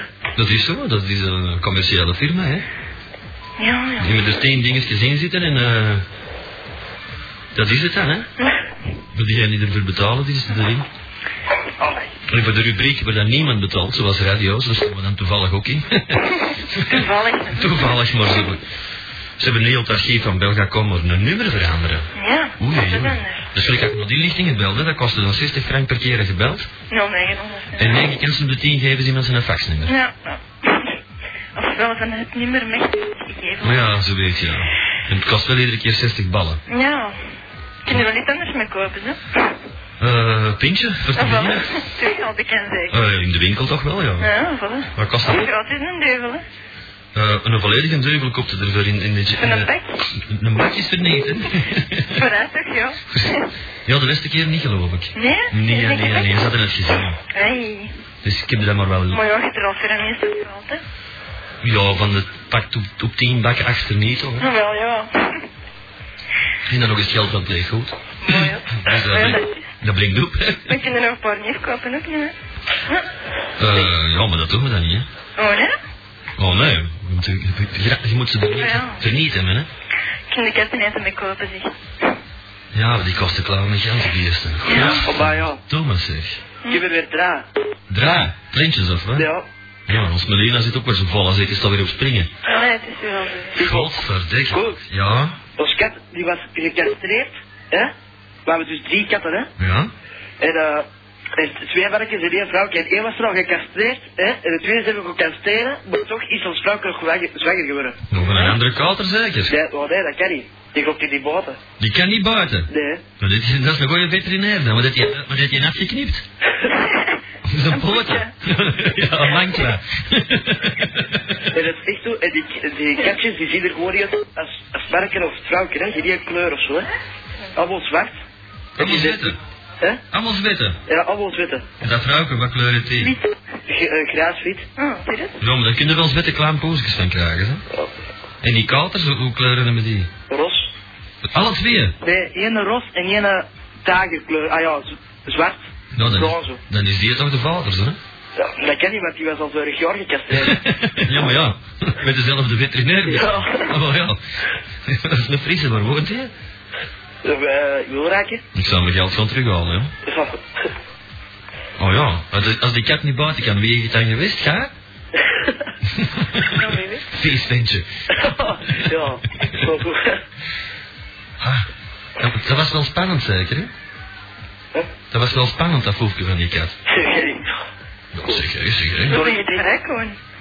Dat is zo, dat is een commerciële firma, hè. Ja, ja. Die met de tien dingetjes in zitten en... eh, dat is het dan, hè. Maar diegenen die ervoor betalen, die zitten erin. Allee. En voor de rubriek waar dan niemand betaalt, zoals radio's, daar staan we dan toevallig ook in. Toevallig. hè. toevallig, maar ze hebben, ze hebben een heel het archief van Belgacom maar een nummer veranderen. Ja, Oei, dat is oei. anders. Dus wil ik ook nog die lichtingen belden, dat kostte dan 60 frank per keer gebeld. 0900. hè. En 9 kansen op de 10 geven ze iemand zijn faxnummer. Ja. ja. Ofwel van het niet meer meegegeven. Maar ja, zo weet je. ja. En het kost wel iedere keer 60 ballen. Ja. Kunnen we niet anders mee kopen, hè? Ah, Eh, pintje, voor te Ofwel, beginnen? natuurlijk al bekend zeker. Eh, in de winkel toch wel, ja. Ja, voilà. Wat kost dat? Hoe groot is een duivel, hè? Eh, een volledige deuvel kopte er voor in, in de... Van een eh, pak? Een pak is vernieten. Vooruit toch, ja? ja, de beste keer niet, geloof ik. Nee? Nee, Is nee, dat nee, gek? nee, ze hadden het gezien. Hey. Dus ik heb dat maar wel... Maar ja, je draagt er aan meestal geld, hè? Ja, van de pak op, op 10 bakken achter niet, hoor. Nou, wel, ja. En dan nog eens geld van het leeggoed. Mooi, hè? Dus dat, Ja, brengt, dat is. dat brengt op. hè. We kunnen nog een paar neef kopen, ook niet, hè? Eh, ja, maar dat doen we dan niet, hè. Oh, nee? Oh nee, je moet, je- je moet ze er niet, Ja. er niet hebben, hè. Ik kan de katten eten mee kopen, zeg. Ja, maar die kosten klauwen met geld, die eerste. Ja. Oh, maar ja. Thomas, zeg. Ik heb er weer draai. Dra, plintjes of wat? Ja. Ja, maar ons Melina zit ook weer zo vol als ik is dan weer op springen. Nee, het is wel zo. Godverdikke. Goed. Ja, Ons kat, die was gecastreerd, hè? We hebben dus drie katten, hè? ja. En, eh, en twee mannetjes en één vrouwtje. En één was er al gecastreerd, hè? En de tweede zijn we gaan casteren, maar toch is ons vrouwtje nog zwanger zwanger geworden. Nog een andere kater zeker. Nee, oh nee, dat kan niet. Die komt in die boten. Die kan niet buiten. Nee, hè. Maar dit is- Dat is een goede veterinair dan, wat heeft je, wat heeft je afgeknipt? Zo'n Een pootje. Ja, een mankla. En het is echt zo, en die, die katjes die zien er gewoon niet uit als, als mannetje of vrouwtje, hè? Geen één kleur of zo, hè? Allemaal zwart. En Allemaal die zijn- witte. Hè? Allemaal witte. Ja, allemaal witte. En dat vrouwke, wat kleur heeft die? G- eh, Graaswit. Oh, zie je dat? Ja, Nou, maar daar kunnen we wel eens witte klaanpoosjes van krijgen, hè. Oh, En die katers, hoe- hoe kleuren hebben die? Ros. Alle twee? Nee, één roos en één dagenkleur. Ah ja, z- zwart. Nou, dan is, Roze. dan is die toch de vaders, hè? Ja, dat ken je, want die was al vorig jaar gecastreerd. ja, maar ja. Met dezelfde veterinair. Ja. Ah, Maar ja. Dat is een Friese, waar woont hij? uh, wil raken? Ik zou mijn geld gaan terughalen, ja. Oh ja, als- als die kat niet buiten kan, wie heeft het dan geweest? Ga? Ja, Nou, weet je. Vies ventje. ja, zo goed. Ah, dat, dat was wel spannend zeker, hè? Huh? Dat was wel spannend, dat voelkje van die kat. Ja, zeg hè, zeg hè. Sorry, je trekt gewoon.